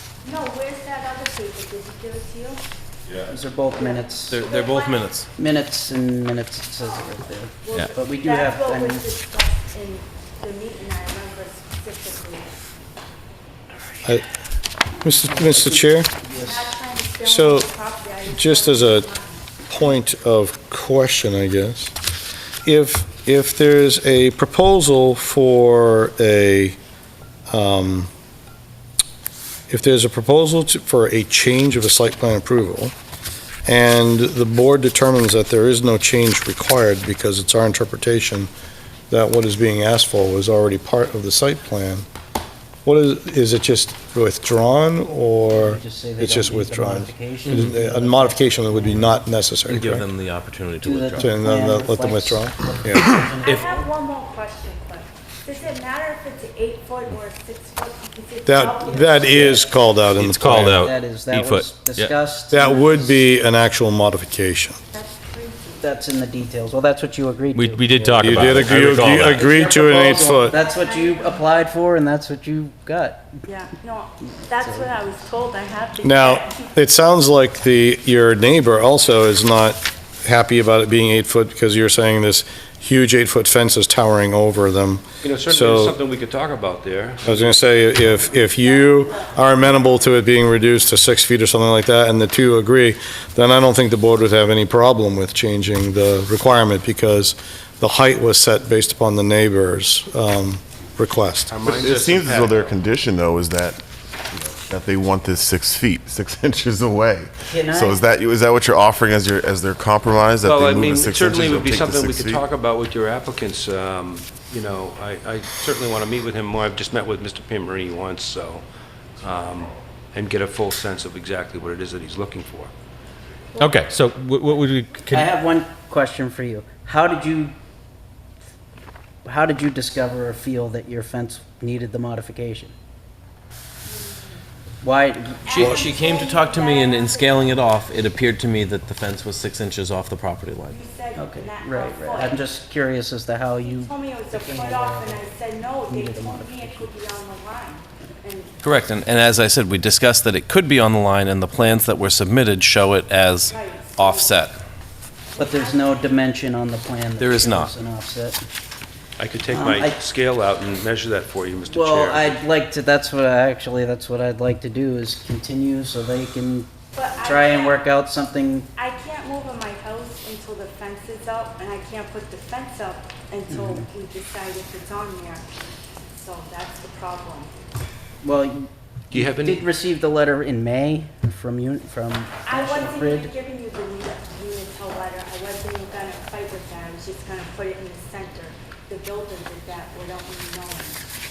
No, where's that other paper? Did you give it to you? These are both minutes, They're, they're both minutes. minutes and minutes, it says it right there. Yeah. But we do That's have, I what mean, was discussed in the meeting, I remember specifically. Mr. Mr. Chair, Not trying to steal So, my property, I just as a point of question, I guess. If, if there's a proposal for a, um, if there's a proposal to- for a change of a site plan approval, and the board determines that there is no change required because it's our interpretation that what is being asked for was already part of the site plan, what is, is it just withdrawn, or? we just say they It's don't just need the withdrawn. uh, modification. A modification would be not necessary, Give correct? them the opportunity to Do the- withdraw. to- So then they'll let them Reflects. withdraw? Yeah. I have one more question, but does it matter if it's eight foot or six foot? Is it That, calculated? that is called out in the It's called plan. out. that is, that Eight was foot, yeah. discussed. That would be an actual modification. That's crazy. That's in the details. Well, that's what you agreed we, to. we did talk You about did it. I agree, recall you that. agreed to an eight foot. That's what you applied for, and that's what you got. Yeah, no, that's what I was told, I have to. Now, it sounds like the, your neighbor also is not happy about it being eight foot because you're saying this huge eight foot fence is towering over them. You know, certainly So- there's something we could talk about there. I was gonna say, if, if you are amenable to it being reduced to six feet or something like that, and the two agree, then I don't think the board would have any problem with changing the requirement, because the height was set based upon the neighbor's, um, request. But it seems as though their condition, though, is that, you know, that they want this six feet, six inches away. Can So I- is that, is that what you're offering as your, as their compromise? that Well, they I move the mean, six certainly inches, would be they'll take the something we six could feet? talk about with your applicants. um, You know, I I certainly want to meet with him more. I've just met with Mr. Pammarini once, so, um, and get a full sense of exactly what it is that he's looking for. Okay, so wh- what would we, I can- have one question for you. How did you, how did you discover or feel that your fence needed the modification? Why, She, she came to talk to me, and in scaling it off, it appeared to me that the fence was six inches off the property line. You said not okay, a right, right. I'm foot. just curious as to how You you, told me it was a foot off, and I said, no, they told me it could be on the line. And Correct, and, and as I said, we discussed that it could be on the line, and the plans that were submitted show it as Right. offset. but there's no dimension on the plan. that There is not. shows An offset. I could take Um, my I- scale out and measure that for you, Mr. Chair. Well, I'd like to, that's what I, actually, that's what I'd like to do is continue so they can But I try and can't- work out something. I can't move in my house until the fence is up, and I can't put the fence up until we decide if it's on there. So that's the problem. Well, you Do you have any- did receive the letter in May from you, from I National wasn't Grid. even giving you the municipal letter, I wasn't even gonna fight with that, I was just gonna put it in the center. The builder did that without me knowing.